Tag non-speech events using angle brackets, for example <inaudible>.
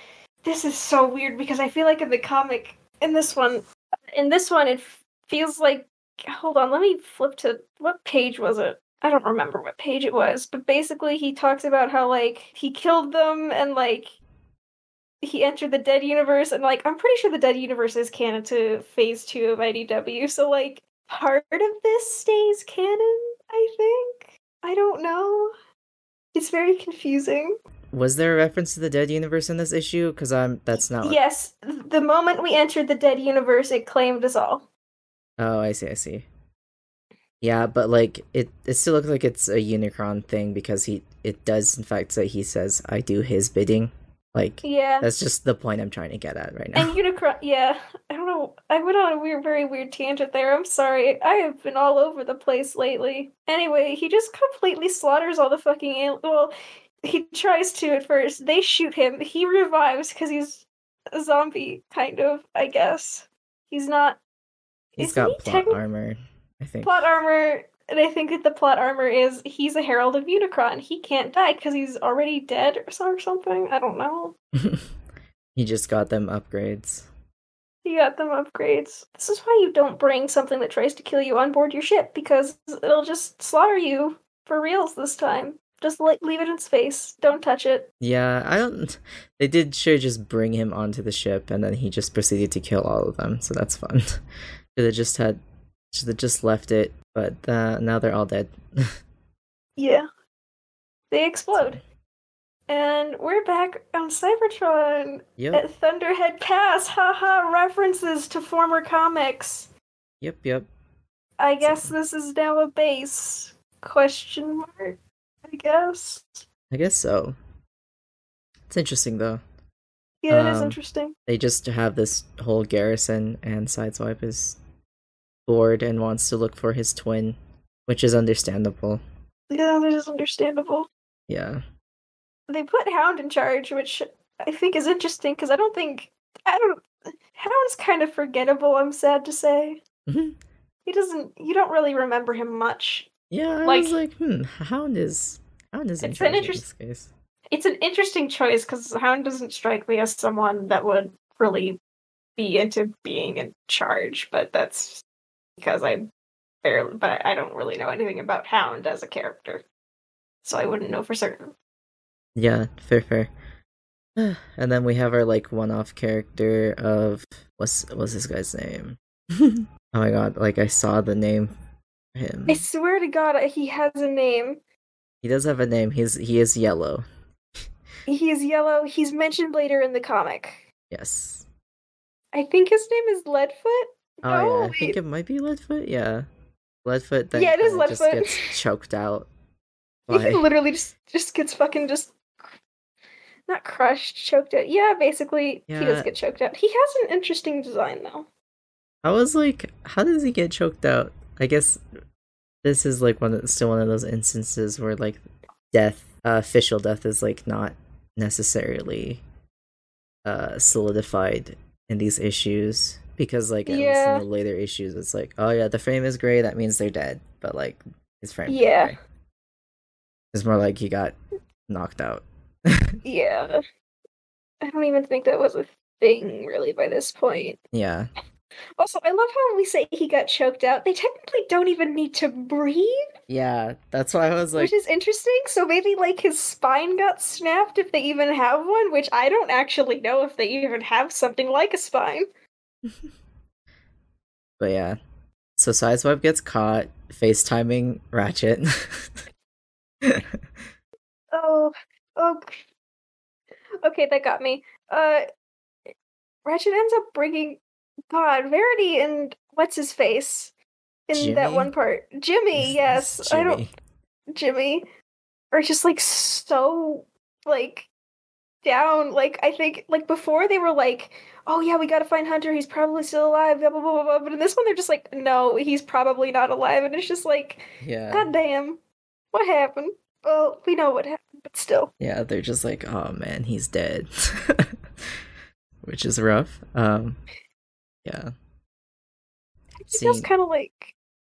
this is so weird because I feel like in the comic in this one in this one it f- feels like hold on, let me flip to what page was it? I don't remember what page it was, but basically he talks about how like he killed them and like he entered the dead universe and like I'm pretty sure the dead universe is canon to phase 2 of IDW. So like part of this stays canon, I think. I don't know. It's very confusing. Was there a reference to the dead universe in this issue? Because I'm. That's not. what- Yes, th- the moment we entered the dead universe, it claimed us all. Oh, I see, I see. Yeah, but like it it still looks like it's a Unicron thing because he it does in fact say he says I do his bidding Like Yeah. that's just the point I'm trying to get at right now. And Unicron, yeah, I don't know. I went on a weird, very weird tangent there. I'm sorry. I have been all over the place lately. Anyway, he just completely slaughters all the fucking al- well. He tries to at first. They shoot him. He revives because he's a zombie, kind of. I guess he's not <laughs> He's Isn't got he plot technic- armor, I think. <laughs> plot armor. And I think that the plot armor is he's a herald of Unicron. He can't die because he's already dead or so- or something. I don't know. he just got them upgrades. You got them upgrades. This is why you don't bring something that tries to kill you on board your ship because it'll just slaughter you for reals this time. Just le- leave it in space. Don't touch it. Yeah, I don't. <laughs> They did sure just bring him onto the ship, and then he just proceeded to kill all of them. So that's fun. <laughs> should have just had, should have just left it. But uh, now they're all dead. Yeah. They explode. And we're back on Cybertron Yep, at Thunderhead Pass. Haha, references to former comics. yep, yep. I guess this is now a base. Question mark, I guess. I guess so. It's interesting though. Yeah, it is Um, interesting. They just have this whole garrison, and Sideswipe is bored and wants to look for his twin, which is understandable. Yeah, that is understandable. Yeah. they put Hound in charge, which I think is interesting because I don't think I don't Hound's kind of forgettable. I'm sad to say Mhm. he doesn't. You don't really remember him much. Yeah, I Like- was like, hmm, Hound is Hound is It's an interesting in this interest- case. It's an interesting choice because Hound doesn't strike me as someone that would really be into being in charge, but that's because I barely, but I don't really know anything about Hound as a character, so I wouldn't know for certain. Yeah, fair, fair. <sighs> And then we have our like one-off character of what's what's this <laughs> guy's name? oh my god! Like I saw the name. for Him. I swear to God, uh, he has a name. He does have a name. He's he is yellow. He's yellow. He's mentioned later in the comic. Yes. I think his name is Leadfoot. Oh No, yeah, I think wait. it might be Leadfoot. Yeah, Leadfoot. Then Yeah, it is kinda just Leadfoot. <laughs> gets choked out. He By... literally just just gets fucking just not crushed, choked out. Yeah, basically he Yeah. does get choked out. He has an interesting design though. I was like, how does he get choked out? I guess this is like one of, still one of those instances where like death, uh, official death, is like not necessarily uh, solidified in these issues because like at least Yeah. in the later issues, it's like, oh yeah, the frame is gray, that means they're dead, but like his frame, isn't Yeah. gray. it's more like he got knocked out. Yeah. I don't even think that was a thing really by this point. Yeah, Also, I love how when we say he got choked out, they technically don't even need to breathe, yeah, that's why I was like, which is interesting. So maybe like his spine got snapped if they even have one, which I don't actually know if they even have something like a spine. But yeah. So Sideswipe gets caught FaceTiming Ratchet. <laughs> Oh, oh. g- Okay, that got me. Uh, Ratchet ends up bringing God Verity and what's his face in that Jimmy? one part. Jimmy, yes, I don't. Jimmy are just like so like down. Like I think like before they were like, oh yeah, we gotta find Hunter. He's probably still alive. Blah blah blah blah. blah. But in this one, they're just like, no, he's probably not alive. And it's just like, Yeah. god damn, what happened? Well, we know what happened, but still. Yeah, they're just like, oh man, he's dead. <laughs> Which is rough. Um Yeah. It feels Seeing- kind of like